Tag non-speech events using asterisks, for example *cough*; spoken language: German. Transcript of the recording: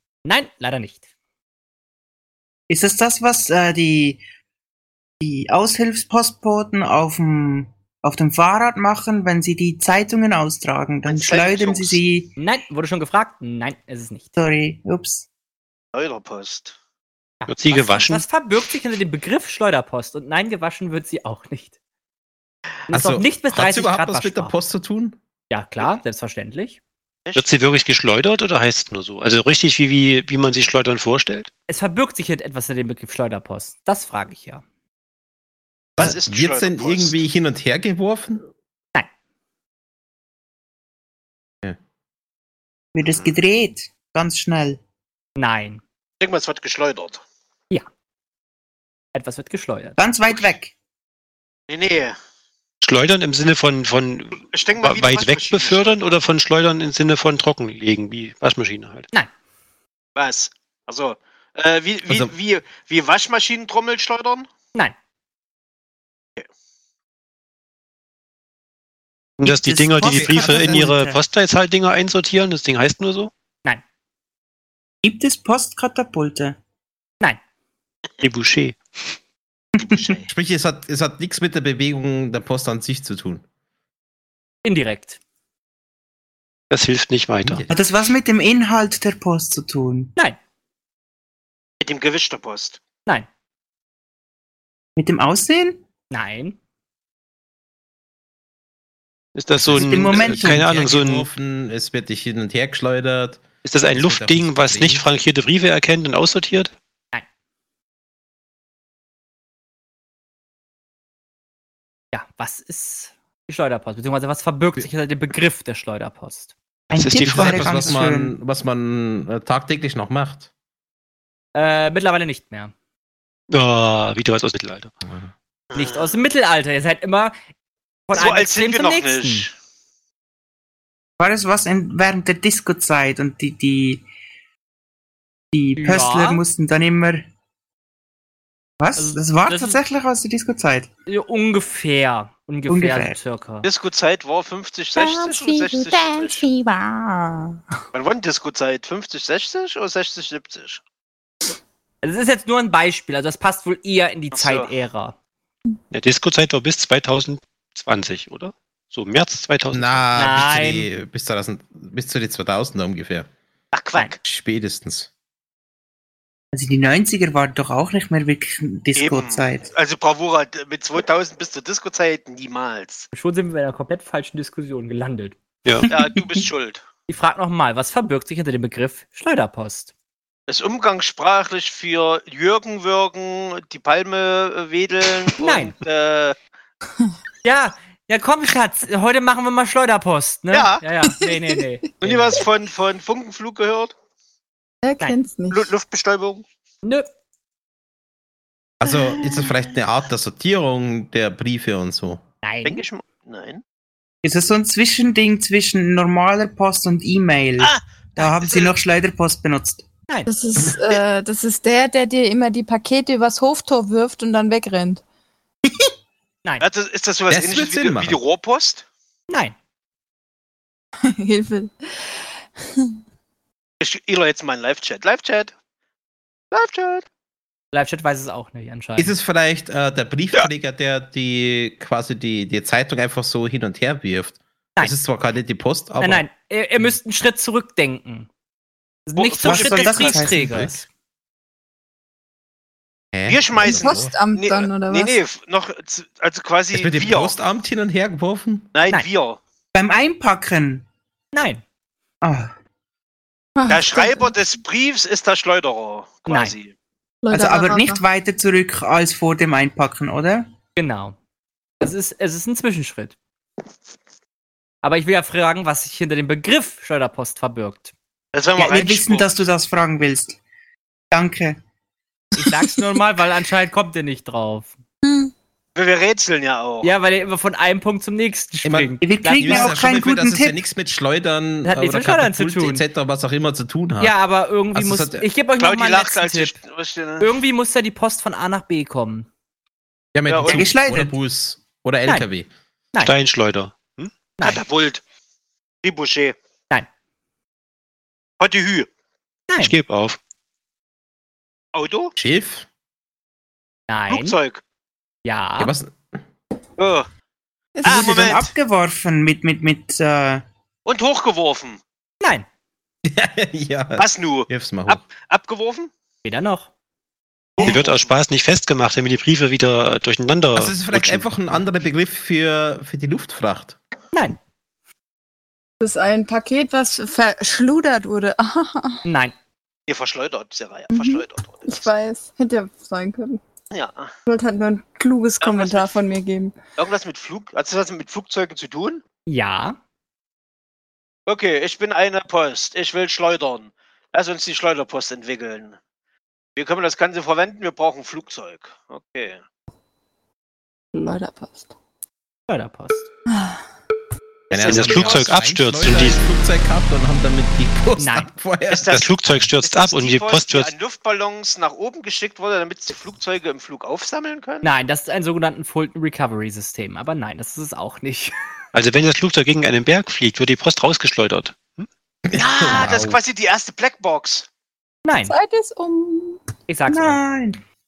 Nein, leider nicht. Ist es das, was äh, die, die Aushilfspostboten auf dem, auf dem Fahrrad machen, wenn sie die Zeitungen austragen? Dann Als schleudern sie Zeitungsjungs. sie. Nein, wurde schon gefragt. Nein, ist es nicht. Sorry, ups. Schleuderpost. Wird sie was, gewaschen? Was verbirgt sich hinter dem Begriff Schleuderpost? Und nein, gewaschen wird sie auch nicht. Und ist auch nicht bis hat's 30 überhaupt Grad was mit der waschbar. Post zu tun? Ja, klar, selbstverständlich. Wird sie wirklich geschleudert oder heißt es nur so? Also richtig, wie, wie, wie man sich Schleudern vorstellt? Es verbirgt sich hier etwas hinter dem Begriff Schleuderpost. Das frage ich ja. Was ist die Wird denn Schleuderpost? irgendwie hin und her geworfen? Wird es gedreht? Ganz schnell. Nein, Ich denke mal, es wird geschleudert. etwas wird geschleudert. Ganz weit weg. Nee, nee. Schleudern im Sinne von, von Ich denke mal, wie wa- eine weit weg Waschmaschine. befördern oder von Schleudern im Sinne von trockenlegen, wie Waschmaschine halt. Was? Also, äh, wie, wie, Also- wie, wie Waschmaschinentrommel *laughs* schleudern? Und dass die Das Dinger, die die kostet Briefe in ihre Katapulter. Postleitzahl-Dinger einsortieren, das Ding heißt nur so? Gibt es Postkatapulte? Die Boucher. Sprich, es hat, es hat nichts mit der Bewegung der Post an sich zu tun. Indirekt. Das hilft nicht weiter. Hat das was mit dem Inhalt der Post zu tun? Nein. Mit dem Gewicht der Post. Nein. Mit dem Aussehen? Nein. Ist das so Es Also ein, wird äh, hin und keine her Ahnung, so ein, geworfen, es wird dich hin und her geschleudert. ist das ein Es wird auf Luftding, dich was nicht bewegt. frankierte Briefe erkennt und aussortiert? Ja, was ist die Schleuderpost? Beziehungsweise was verbirgt sich hinter dem Begriff der Schleuderpost? Ein Das ist die Tipp Das ist Frage. wäre etwas, ganz was schön. man, was man äh, tagtäglich noch macht. Äh, mittlerweile nicht mehr. Ah, wie du was aus Mittelalter. Nicht aus dem Mittelalter. Ihr seid immer von so einem alt sind Extrem wir zum noch nächsten. nicht. War das was in, während der Disco-Zeit und die, die, die Ja. Pöstler mussten dann immer. Was? Also, das war das ist- tatsächlich aus der Disco-Zeit. Ja, Ungefähr. Ungefähr, Ungefähr. circa. Disco-Zeit war 50, 60 und 60, 70. Wann war denn Disco-Zeit? 50, 60 oder 60, 70? Also es ist jetzt nur ein Beispiel, also das passt wohl eher in die Ach so. Zeitära. Der Disco-Zeit war bis 2020, oder? So März 2000. Na, Nein. Bis, zu die, bis, 2000, bis zu die 2000er ungefähr. Ach, Quack. Spätestens. Also die 90er war doch auch nicht mehr wirklich Disco-Zeit. Also Bravura, d- mit 2000 bis zur Disco-Zeit niemals. Schon sind wir bei einer komplett falschen Diskussion gelandet. Ja. Ja, du bist schuld. Ich frage nochmal, was verbirgt sich hinter dem Begriff Schleuderpost? Ist umgangssprachlich für Jürgen würgen, die Palme äh, wedeln Nein. und äh, Ja, ja komm, Schatz, heute machen wir mal Schleuderpost, ne? Ja. Ja, ja, nee, nee, nee. *laughs* noch nie was von, von Funkenflug gehört? Er kennt's nicht. Lu Luftbestäubung? Nö, Also ist es vielleicht eine Art der Sortierung der Briefe und so. Denke nein. ich mal. Nein. Ist das so ein Zwischending zwischen normaler Post und E-Mail? Ah, da haben sie noch Schleuderpost benutzt. Das ist, äh, das ist der, der dir immer die Pakete übers Hoftor wirft und dann *laughs* wegrennt. Hat das, Also, ist das sowas Das wird ähnliches wie, Sinn die- wie machen. die Rohrpost? Nein. Hilfe. Ich ich jetzt mal einen Live-Chat. Live-Chat. Live-Chat. Live-Chat weiß es auch nicht anscheinend. Ist es vielleicht äh, der Briefträger, der die quasi die, die Zeitung einfach so hin und her wirft? Nein. Das ist zwar gerade die Post, aber nein, nein, ihr, ihr müsst einen Schritt zurückdenken. Wo- Nicht zum was Schritt soll des das heißen? Briefträgers. Hä? Wir schmeißen- Also, Postamt dann, oder nee, was? *laughs* nee, f- noch, z- also quasi Es wird dem wir. Postamt hin und her geworfen? Nein, Nein. wir. Beim Einpacken. Nein, Ah, Ach, Der Schreiber des Briefs ist der Schleuderer, quasi. Leute, also aber Araber. nicht weiter zurück als vor dem Einpacken, oder? genau. Es ist, es ist ein Zwischenschritt. Aber ich will ja fragen, was sich hinter dem Begriff Schleuderpost verbirgt. Das werden Ja, wir wir wissen, reinsprudeln. dass du das fragen willst. Danke. Ich sag's nur mal, weil anscheinend kommt ihr nicht drauf. Hm. Wir wir rätseln ja auch. Ja, weil ihr immer von einem Punkt zum nächsten Ich mein, springt. Wir kriegen ja auch keinen dass guten es ja Tipp. nichts mit Schleudern äh, Hat nichts oder mit Schleudern zu Katapult etc., was auch immer zu tun hat. ja, aber irgendwie Also es muss. hat- ich gebe euch noch mal Claudi einen lacht, letzten als Tipp. ich. was denn? Irgendwie muss ja die Post von A nach B kommen. ja mit Ja, dem und Zug geschleudert. oder Bus oder Nein. LKW. Steinschleuder. Nein. Katapult. Ribouché. Nein. Hotte Hü. Ich gebe auf. Auto? Schiff? Nein. Flugzeug. Ja. Ja, was? *laughs* Oh. Es Ah, Ah, ist- wurde dann Moment. abgeworfen mit, mit, mit, äh, Und hochgeworfen. Nein. ja. Was nu? Wirf's mal Ab- hoch. Abgeworfen? Weder noch. Die wird aus Spaß nicht festgemacht, damit die Briefe wieder äh, durcheinander. Also es ist vielleicht rutschen. einfach ein anderer Begriff für, für die Luftfracht. Nein. Das ist ein Paket, was verschludert wurde. *laughs* Nein. Ihr verschleudert, Seraya. Mhm. Verschleudert. oder ich was? weiß, hätte ja sein können. Ja. Wollte halt nur ein kluges Ja, was- Kommentar von mir geben. Irgendwas mit Flug. Hat das was mit Flugzeugen zu tun? Ja. Okay, ich bin eine Post. Ich will schleudern. Lass uns die Schleuderpost entwickeln. Wir können das Ganze verwenden. Wir brauchen ein Flugzeug. Okay. Leute, passt. Schleuderpost. Wenn das Flugzeug abstürzt und die- Flugzeug gehabt und haben damit die Post Nein. ab vorher. Ist Das Flugzeug ist stürzt das ab und die Post die stürzt. an Luftballons nach oben geschickt wurde, damit die Flugzeuge im Flug aufsammeln können? Nein, das ist ein sogenannten Fulton Recovery System. Aber nein, das ist es auch nicht. *laughs* Also wenn das Flugzeug gegen einen Berg fliegt, wird die Post rausgeschleudert. Ah, das ist Wow. quasi die erste Blackbox. Nein. Zeit ist um. Ich sag's euch. nein.